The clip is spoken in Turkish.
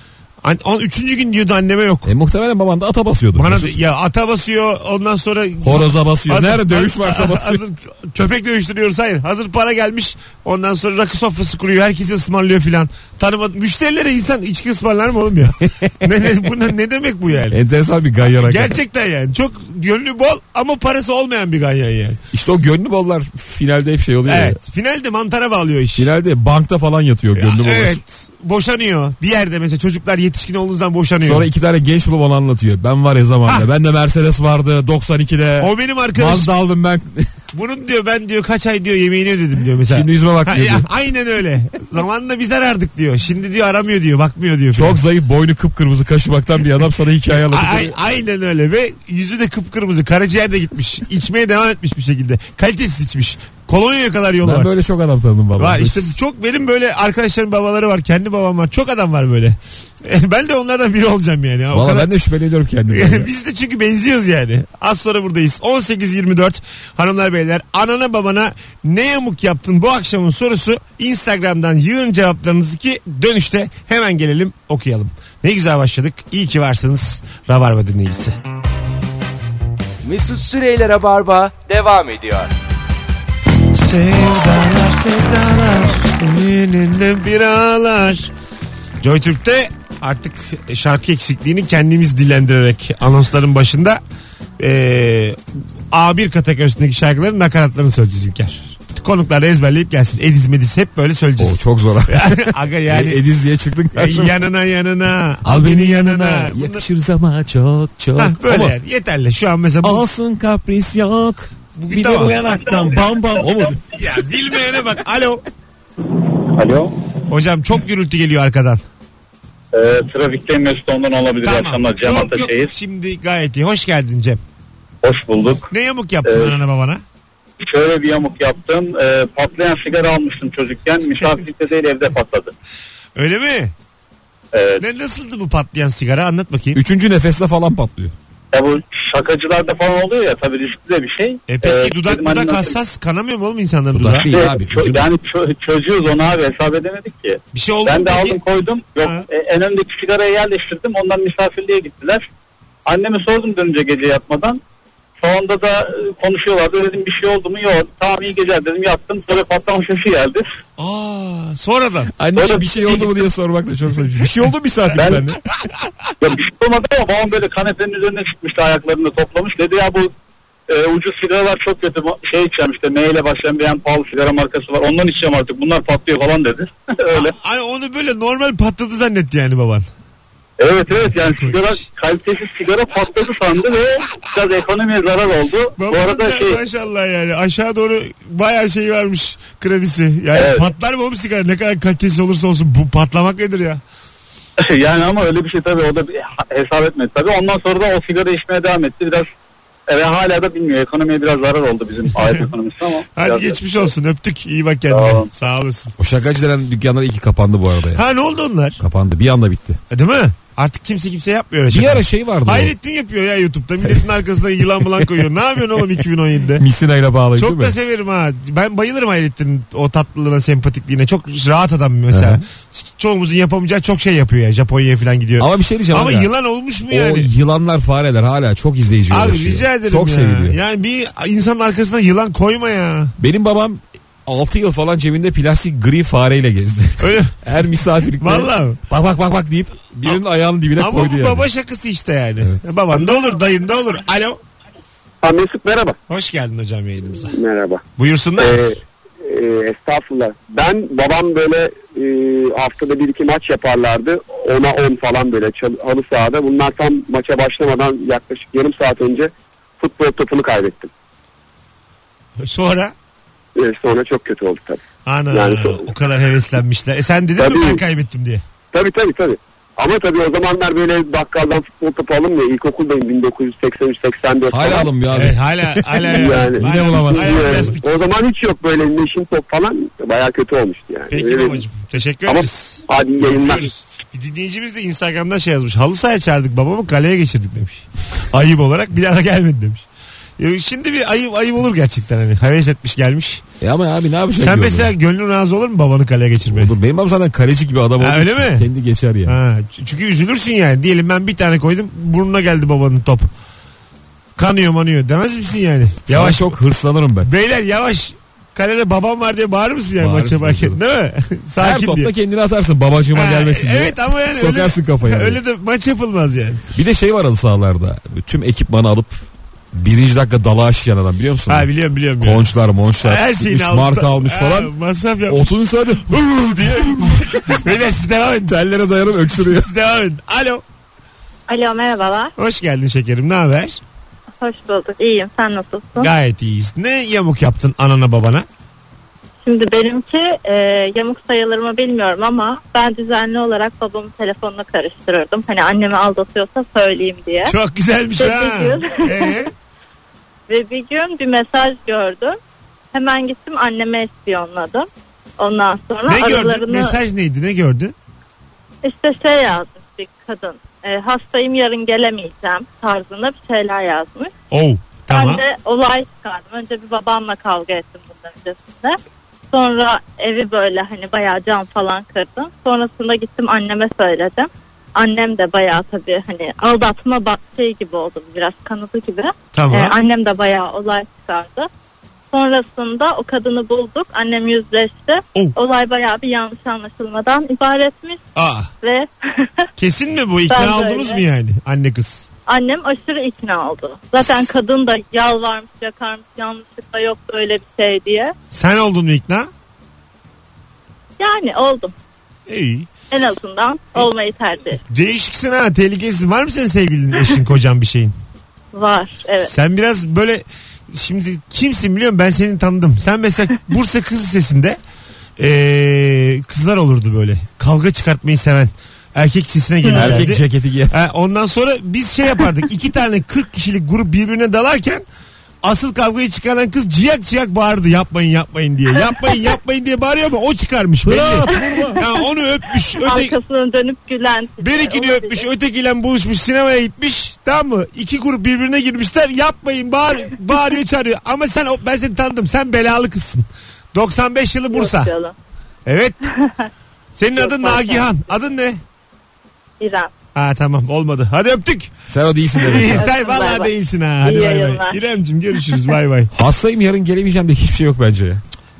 An- on, üçüncü gün diyordu anneme yok. E, muhtemelen baban da ata basıyordu. Bana ya ata basıyor ondan sonra Horoza basıyor. Hazır- Nerede dövüş hazır- varsa basıyor. Hazır köpek dövüştürüyoruz hayır. Hazır para gelmiş ondan sonra rakı sofrası kuruyor. Herkesi ısmarlıyor filan. Tanımadı. Müşterilere insan içki ısmarlar mı oğlum ya? ne, ne, bu, ne- ne demek bu yani? Enteresan bir ganyan Gerçek... Gerçekten yani. Çok gönlü bol ama parası olmayan bir ganyan yani. İşte o gönlü bollar finalde hep şey oluyor. ya. Evet. Finalde mantara bağlıyor iş. Finalde bankta falan yatıyor gönlü bollar. Evet. Boşanıyor. Bir yerde mesela çocuklar yetişkin olduğundan boşanıyor. Sonra iki tane genç bana anlatıyor. Ben var ya Ha. zamanında. Ben de Mercedes vardı 92'de. o benim arkadaşım. Mazda aldım ben. Bunun diyor ben diyor kaç ay diyor yemeğini ödedim diyor mesela. Şimdi yüzüme bak Ha, diyor. ya, aynen öyle. Zamanında biz arardık diyor. Şimdi diyor aramıyor diyor. Bakmıyor diyor. Çok zayıf boynu kıpkırmızı kaşımaktan bir adam sana hikaye A- anlatıyor. ay- aynen öyle ve yüzü de kıpkırmızı. Karaciğer de gitmiş. İçmeye devam etmiş bir şekilde. Kalitesiz içmiş. Kolonya'ya kadar yolu Ben var. böyle çok adam tanıdım baba. Var işte çok benim böyle arkadaşlarım babaları var. Kendi babam var. Çok adam var böyle. ben de onlardan biri olacağım yani. O Valla kadar- ben de şüpheleniyorum kendimden. ya. Biz de çünkü benziyoruz yani. Az sonra buradayız. 18.24 hanımlar beyler anana babana ne yamuk yaptın bu akşamın sorusu Instagram'dan yığın cevaplarınızı ki dönüşte hemen gelelim okuyalım. Ne güzel başladık. İyi ki varsınız. Rabarba dinleyicisi. Mesut Süreyler'e barba devam ediyor. Sevdalar sevdalar Yeninde bir ağlar Joy Türk'te artık şarkı eksikliğini kendimiz dilendirerek anonsların başında eee, A1 kategorisindeki şarkıların nakaratlarını söyleyeceğiz İlker. Konuklar da ezberleyip gelsin. Ediz mediz hep böyle O söyleyeceğiz. çok zor. abi. Aga yani e, Ediz diye çıktın karşıma. yanına yanına. Al beni yanına. Bunlar- Yakışırız ama çok çok. Hah, böyle Ama yani. yeterli. Şu an mesela bu, Olsun kapris yok. Bugün bir de tamam. bu yanaktan bam bam. O mu? ya bilmeyene bak. Alo. Alo. Hocam çok gürültü geliyor arkadan. Ee, trafikte Mesut ondan olabilir akşamlar. Cem Yok, yok. Ataşehir. Şimdi gayet iyi. Hoş geldin Cem. Hoş bulduk. Ne yamuk yaptın Evet. anana babana? Şöyle bir yamuk yaptım. Ee, patlayan sigara almıştım çocukken. Misafirlikte değil evde patladı. Ee, Öyle mi? Evet. Ne nasıldı bu patlayan sigara? Anlat bakayım. Üçüncü nefeste falan patlıyor. Ya e, bu şakacılarda falan oluyor ya tabii riskli de bir şey. E peki Ee, dudak dedim, hani dudak nasıl- hassas kanamıyor mu oğlum insanların Dudak dudağı? değil. Evet, abi, çö- ucunu- yani çö- çözüyoruz onu abi hesap edemedik ki. Bir şey oldu mu Ben de peki? aldım koydum. Yok Ha. e, en öndeki sigarayı yerleştirdim. Ondan misafirliğe gittiler. Anneme sordum dönünce gece yatmadan. Sonunda da e, konuşuyorlardı. Dedim bir şey oldu mu? Yok. Tamam iyi geceler dedim. Yattım. Sonra patlama sesi geldi. Aa, sonradan. Anne Böyle- bir şey oldu mu diye sormak da çok saçma. Bir şey oldu mu misafirden? Ben- Ya bir şey olmadı ama babam böyle kanepenin üzerine çıkmıştı. Ayaklarını da toplamış. Dedi ya bu e, ucuz sigaralar çok kötü. Bu- Şey içeceğim işte M ile başlayan bir en pahalı sigara markası var. Ondan içeceğim artık. Bunlar patlıyor falan dedi. Öyle. Ay, onu böyle normal patladı zannetti yani baban. Evet evet yani sigara kalitesiz sigara patladı sandı ve biraz ekonomiye zarar oldu. Bu Babanın arada da şey maşallah yani aşağı doğru bayağı şey varmış kredisi. Yani Evet. patlar mı oğlum sigara ne kadar kalitesiz olursa olsun bu patlamak nedir ya? yani ama öyle bir şey tabii o da bir hesap etmedi tabii. Ondan sonra da o sigara içmeye devam etti biraz ve hala da bilmiyor. Ekonomiye biraz zarar oldu bizim aile ekonomisi ama. Hadi biraz- geçmiş olsun öptük iyi bak kendine. Sağ olun. Sağ olasın. o şakacı denen dükkanlar iki kapandı bu arada ya. Ha ne oldu onlar? Kapandı. Bir anda bitti. E, Değil mi? Artık kimse kimse yapmıyor. öyle Bir şaka. ara şey vardı. Hayrettin yapıyor ya YouTube'da. Milletin arkasına yılan bulan koyuyor. Ne yapıyorsun oğlum 2017'de? o. Misina ile bağlayıp Çok da değil mi? severim ha. Ben bayılırım Hayrettin'in o tatlılığına, sempatikliğine. Çok rahat adam mesela. Aha. Çoğumuzun yapamayacağı çok şey yapıyor ya. Japonya'ya falan gidiyor. Ama, Ama bir şey diyeceğim. hala. yılan olmuş mu O yani? yılanlar fareler hala çok izleyici Abi ulaşıyor. rica ederim Çok ya. seviliyor. Yani bir insanın arkasına yılan koyma ya. Benim babam 6 yıl falan cebinde plastik gri fareyle gezdi. Öyle. Her misafirlikte. Vallahi. Bak bak bak bak deyip birinin ayağının dibine Ama koydu bu yani. baba şakası işte yani. Baban da olur, dayın da olur. Alo. Ha, Mesut merhaba. Hoş geldin hocam yayınımıza. Merhaba. Buyursunlar. Ee, e, estağfurullah. Ben babam böyle e, haftada bir iki maç yaparlardı. 10'a 10 falan böyle çal- halı sahada. Bunlar tam maça başlamadan yaklaşık yarım saat önce futbol topunu kaybettim. Sonra E, sonra çok kötü oldu tabii. ana Yani so- o kadar heveslenmişler. E sen dedin mi Tabii. ben kaybettim diye. Tabii tabii tabii. Ama tabii o zamanlar böyle bakkaldan futbol topu alınmıyor. İlkokuldayım 1983-84 Hala falan. alınmıyor abi. Evet, hala hala Yani. yani. Yine bulamazsın. Hala Yani plastik. o zaman hiç yok böyle meşin top falan. Baya kötü olmuştu yani. Peki Öyle bir- babacığım. Teşekkür Ama ederiz. hadi iyi yayınlar. Öpüyoruz. Bir dinleyicimiz de Instagram'da şey yazmış. Halı sahaya çağırdık babamı kaleye geçirdik demiş. Ayıp olarak bir daha da gelmedi demiş. Ya şimdi bir ayıp ayıp olur gerçekten hani. Heves etmiş gelmiş. E ama abi ne yapacaksın? Sen ki mesela gönlün razı olur mu babanı kaleye geçirmeye? orada? Dur, benim babam zaten kaleci gibi adam Ha, olduğu öyle için mi? Kendi geçer ya. Ha, ç- çünkü üzülürsün yani. Diyelim ben bir tane koydum burnuna geldi babanın top. Kanıyor manıyor demez misin yani? Yavaş Yavaş. çok hırslanırım ben. Beyler yavaş. Kalede babam var diye bağırır mısın yani Bağırırsın maça canım. varken değil mi? Her Sakin topta diye. kendini atarsın babacığıma Ha, gelmesin diye. evet ama yani Sokarsın öyle, kafaya. öyle de maç yapılmaz yani. Bir de şey var halı sahalarda. Tüm ekipmanı alıp birinci dakika dalağa şişen adam biliyor musun? Ha biliyorum biliyorum. biliyorum. Konçlar monçlar. Her şeyini gitmiş, almış. marka almış Ha, falan. masraf yapmış. 30. saniye diye Beyler siz devam edin. tellere dayanıp öksürüyor. Siz devam edin. Alo. Alo merhabalar. Hoş geldin şekerim. Ne haber? Hoş bulduk. İyiyim. Sen nasılsın? Gayet iyiyiz. Ne yamuk yaptın anana babana? Şimdi benimki e, yamuk sayılır mı bilmiyorum ama ben düzenli olarak babamın telefonunu karıştırırdım. Hani annemi aldatıyorsa söyleyeyim diye. Çok güzelmiş Çok ha. güzel. Ee? Ve bir gün bir mesaj gördüm. Hemen gittim anneme espiyonladım. Ondan sonra Ne gördün? aralarını Mesaj neydi? Ne gördün? işte şey yazmış bir kadın. E, hastayım yarın gelemeyeceğim tarzında bir şeyler yazmış. Oh. Tamam. Ben de olay çıkardım. Önce bir babamla kavga ettim bundan öncesinde. Sonra evi böyle hani bayağı cam falan kırdım. Sonrasında gittim anneme söyledim. Annem de bayağı tabii hani aldatma ba- şey gibi oldu biraz kanadı gibi. Tamam. Ee, annem de bayağı olay çıkardı. Sonrasında o kadını bulduk. Annem yüzleşti. Oh. Olay bayağı bir yanlış anlaşılmadan ibaretmiş Aa, ve kesin mi bu? İkna Ben de oldunuz öyle. mu yani? Anne kız. Annem aşırı ikna oldu. Zaten kadın da yalvarmış, yakarmış, yanlışlıkla yok böyle bir şey diye. Sen oldun mu ikna? Yani oldum. İyi. En azından olmayı tercih ettim. Değişiksin ha. Tehlikelisin. Var mı senin sevgilin, eşin, kocan bir şeyin? Var. Evet. Sen biraz böyle şimdi kimsin biliyor musun? Ben seni tanıdım. Sen mesela Bursa Kız Lisesi'nde eee, kızlar olurdu böyle. Kavga çıkartmayı seven. Erkek lisesine gelirlerdi. Erkek ceketi giyer. Ha, ondan sonra biz şey yapardık. iki tane 40 kişilik grup birbirine dalarken asıl kavgayı çıkaran kız ciyak ciyak bağırdı yapmayın yapmayın diye. Yapmayın yapmayın diye bağırıyor ama o çıkarmış belli. Ha, onu öpmüş. Öte, Arkasına dönüp gülen. Berikini Olabilir. öpmüş, ötekiyle buluşmuş, sinemaya gitmiş. Tamam mı? İki grup birbirine girmişler. Yapmayın, bağır, bağırıyor, çağırıyor. Ama sen o- ben seni tanıdım. Sen belalı kızsın. 95 yılı Yok Bursa. canım. Evet. Senin Yok, adın ben Nagihan. Adın ne? İrem. Ha tamam olmadı. Hadi öptük. Sen o değilsin demek. İyi, ki. sen Bay valla bay. değilsin ha. Hadi İyi bay bay. yayınlar. İremcim görüşürüz bay bay. Hastayım yarın gelemeyeceğim de hiçbir şey yok bence. ya.